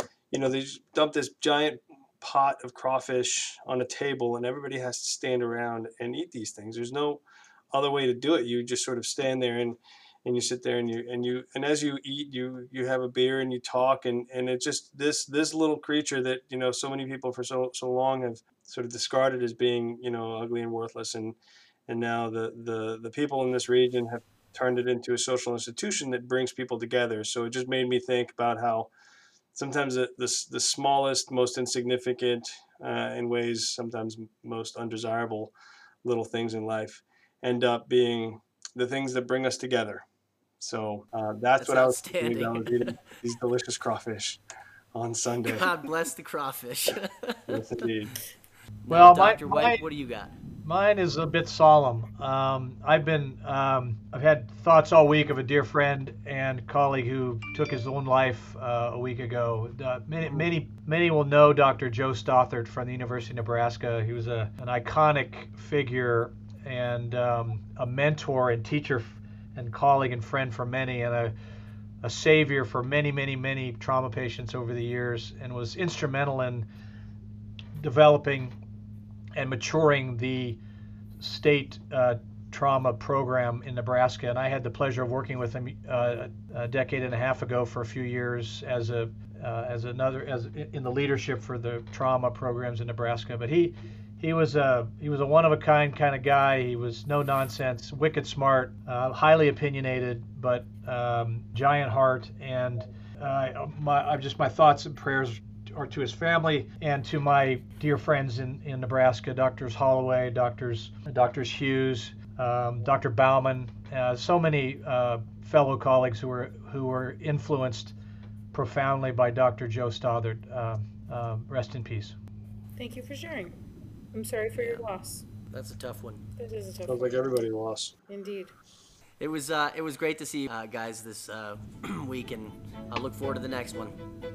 you know, they just dump this giant pot of crawfish on a table and everybody has to stand around and eat these things. There's no other way to do it. You just sort of stand there and and you sit there and you and you and as you eat you you have a beer and you talk and and it just this this little creature that you know so many people for so so long have sort of discarded as being you know ugly and worthless and and now the the the people in this region have turned it into a social institution that brings people together. So it just made me think about how sometimes the the, the smallest, most insignificant, uh, in ways sometimes most undesirable little things in life end up being the things that bring us together. So uh, that's, That's what I was thinking. I was eating these delicious crawfish on Sunday. God bless the crawfish. yes, indeed. Well, Now, my- Dr. White, my- what do you got? Mine is a bit solemn. Um, I've been, um, I've had thoughts all week of a dear friend and colleague who took his own life uh, a week ago. Uh, many, many, many will know Dr. Joe Stothert from the University of Nebraska. He was a, an iconic figure and um, a mentor and teacher and colleague and friend for many, and a, a savior for many, many, many trauma patients over the years, and was instrumental in developing and maturing the state uh, trauma program in Nebraska. And I had the pleasure of working with him uh, a decade and a half ago for a few years as a uh, as another as in the leadership for the trauma programs in Nebraska. But he he was a he was a one of a kind kind of guy. He was no nonsense, wicked smart, uh, highly opinionated, but um, giant heart. And uh, my just my thoughts and prayers or to his family and to my dear friends in, in Nebraska, Doctors Holloway, Doctors Doctors Hughes, um, Dr. Bauman, uh, so many uh, fellow colleagues who were who were influenced profoundly by Dr. Joe Stothert. Uh, um, rest in peace. Thank you for sharing. I'm sorry for your loss. That's a tough one. It is a tough Sounds one. like everybody lost. Indeed. It was uh, it was great to see you uh, guys this uh, week, and I look forward to the next one.